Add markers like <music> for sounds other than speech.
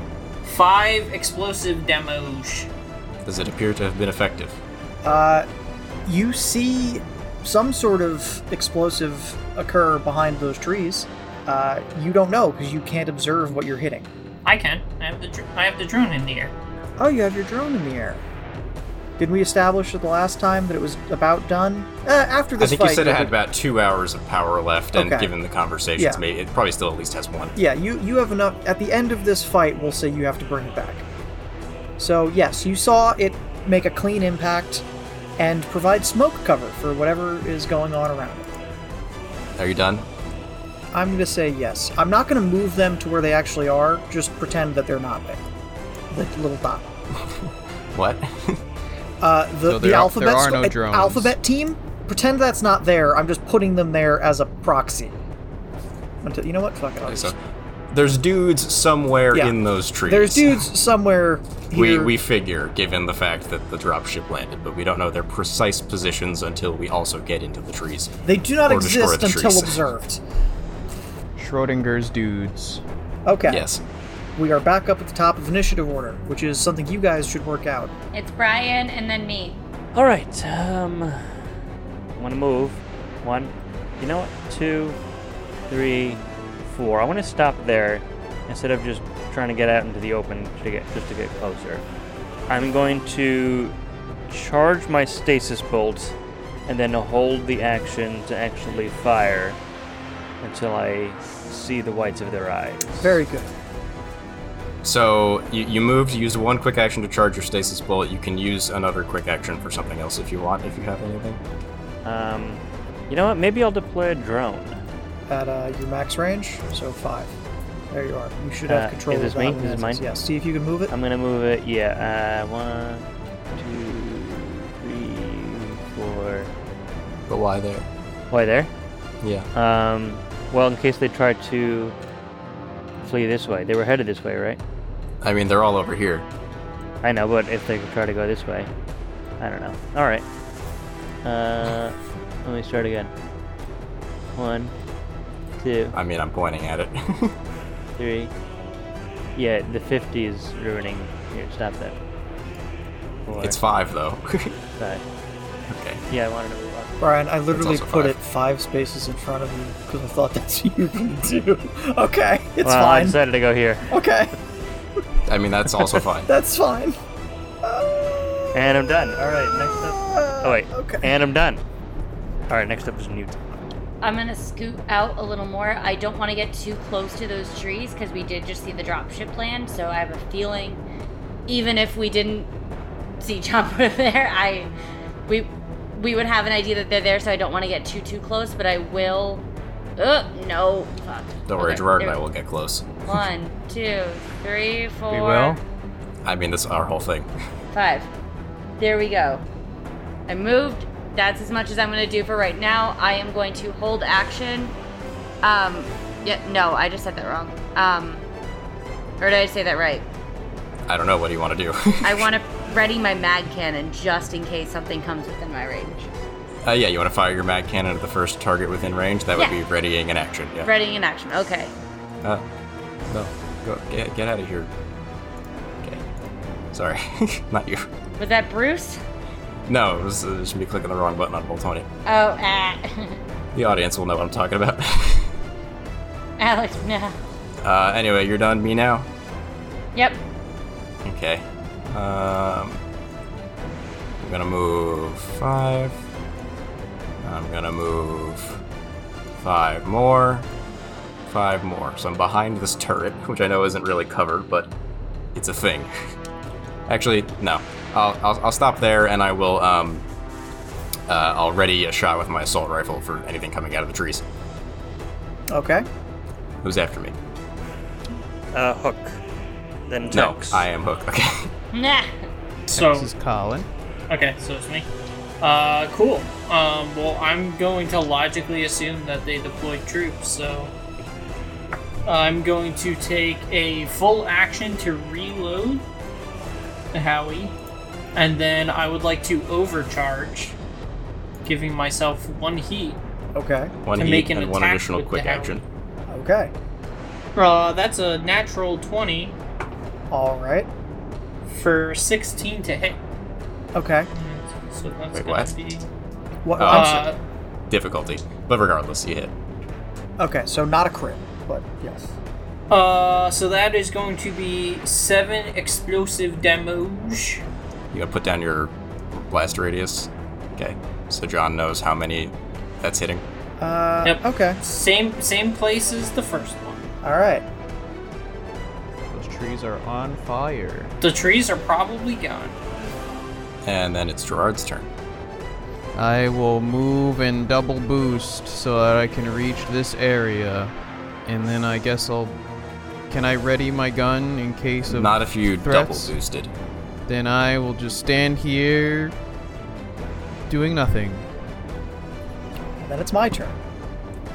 Five explosive damage. Does it appear to have been effective? Uh, you see some sort of explosive occur behind those trees. Uh, you don't know because you can't observe what you're hitting. I can. I have the dr- I have the drone in the air. Oh, you have your drone in the air. Didn't we establish that the last time that it was about done? Uh, after I this think fight, you said it had you'll be- about two hours of power left, and Okay. given the conversations Yeah. made, it probably still at least has one. Yeah, you you have enough. At the end of this fight, we'll say you have to bring it back. So, yes, you saw it make a clean impact and provide smoke cover for whatever is going on around it. Are you done? I'm going to say yes. I'm not going to move them to where they actually are, just pretend that they're not there. The little dot. What? Uh, the So there the are- alphabet, there are squ- no uh, drones. alphabet team, pretend that's not there. I'm just putting them there as a proxy. Until, you know what? Fuck it. I'll just- so, <laughs> there's dudes somewhere Yeah. in those trees. There's dudes somewhere We, here. we figure, given the fact that the dropship landed, but we don't know their precise positions until we also get into the trees. they do not or destroy exist the until trees. observed. Schrodinger's dudes. Okay. Yes. We are back up at the top of initiative order, which is something you guys should work out. It's Brian and then me. All right. Um, I want to move. One. You know what? Two, three, four. I want to stop there instead of just trying to get out into the open to get just to get closer. I'm going to charge my stasis bolt and then hold the action to actually fire until I see the whites of their eyes. Very good. So you, you moved, you used one quick action to charge your stasis bullet. You can use another quick action for something else if you want, if you have anything. Um, you know what? Maybe I'll deploy a drone. At uh, your max range, so five. There you are. You should have Uh, control is of this that. me? one Is this as mine? Oh. Yeah. See if you can move it. I'm gonna move it. Yeah. Uh, one, two, three, four. But why there? Why there? Yeah. Um. Well, in case they try to flee this way, they were headed this way, right? I mean, they're all over here. I know, but if they try to go this way, I don't know. All right. Uh, let me start again. One, two, I mean, I'm pointing at it. <laughs> three. Yeah, the 50 is ruining. Here, stop that. Four, it's five, though. <laughs> five. okay. Yeah, I wanted to move up. Brian, I literally also put it five. five spaces in front of you because I thought that's what you can do. <laughs> Okay, it's well, I fine. decided to go here. Okay, I mean, that's <laughs> also fine. that's fine. And I'm done. All right, next up. Uh, Oh wait. Okay. And I'm done. All right, next up is Newt. I'm gonna scoot out a little more. I don't want to get too close to those trees because we did just see the dropship land. So I have a feeling, even if we didn't see <laughs> Chopper there, I we we would have an idea that they're there. So I don't want to get too too close, but I will. Uh, no. <laughs> Fuck. Don't worry, Okay, Gerard and there- I will get close. One, two, three, four, We will. I mean, that's our whole thing. five. There we go. I moved. That's as much as I'm going to do for right now. I am going to hold action. Um, yeah, no, I just said that wrong. Um, or did I say that right? I don't know. What do you want to do? <laughs> I want to ready my mag cannon just in case something comes within my range. uh, yeah, you want to fire your mag cannon at the first target within range? That would Yeah. be readying an action. Yeah. Readying in action. Okay. Uh, no. Go, get, get out of here. Okay. Sorry. <laughs> Not you. Was that Bruce? No, it was, it was me clicking the wrong button on bolt 20. Oh, ah. <laughs> The audience will know what I'm talking about. <laughs> Alex, no. uh, anyway, you're done. Me now? Yep. Okay. Um, I'm gonna move five. I'm gonna move five more. Five more. So I'm behind this turret, which I know isn't really covered, but it's a thing. <laughs> Actually, no. I'll, I'll, I'll stop there and I will. Um, uh, I'll ready a shot with my assault rifle for anything coming out of the trees. Okay. Who's after me? Uh, Hook. Then Tex. No, I am Hook. Okay. Nah. So This is Colin. Okay, so it's me. Uh, cool. Um, well, I'm going to logically assume that they deployed troops, so I'm going to take a full action to reload the Howie, and then I would like to overcharge, giving myself one heat. Okay. One To heat make an and one attack additional with quick the hound. action. Okay. Uh, that's a natural 20 All right. for 16 to hit. Okay. So that's Wait, gonna what? be. What? Uh, I'm Uh, difficulty. But regardless, you hit. sure- Okay. So not a crit, but yes. uh, so that is going to be seven explosive damage. You gotta put down your blast radius. Okay. So John knows how many that's hitting. Uh, Yep. Okay. Same same place as the first one. All right. Those trees are on fire. The trees are probably gone. And then it's Gerard's turn. I will move and double boost so that I can reach this area. And then I guess I'll. Can I ready my gun in case of. Not if you threats? double boosted. Then I will just stand here. doing nothing. Then it's my turn.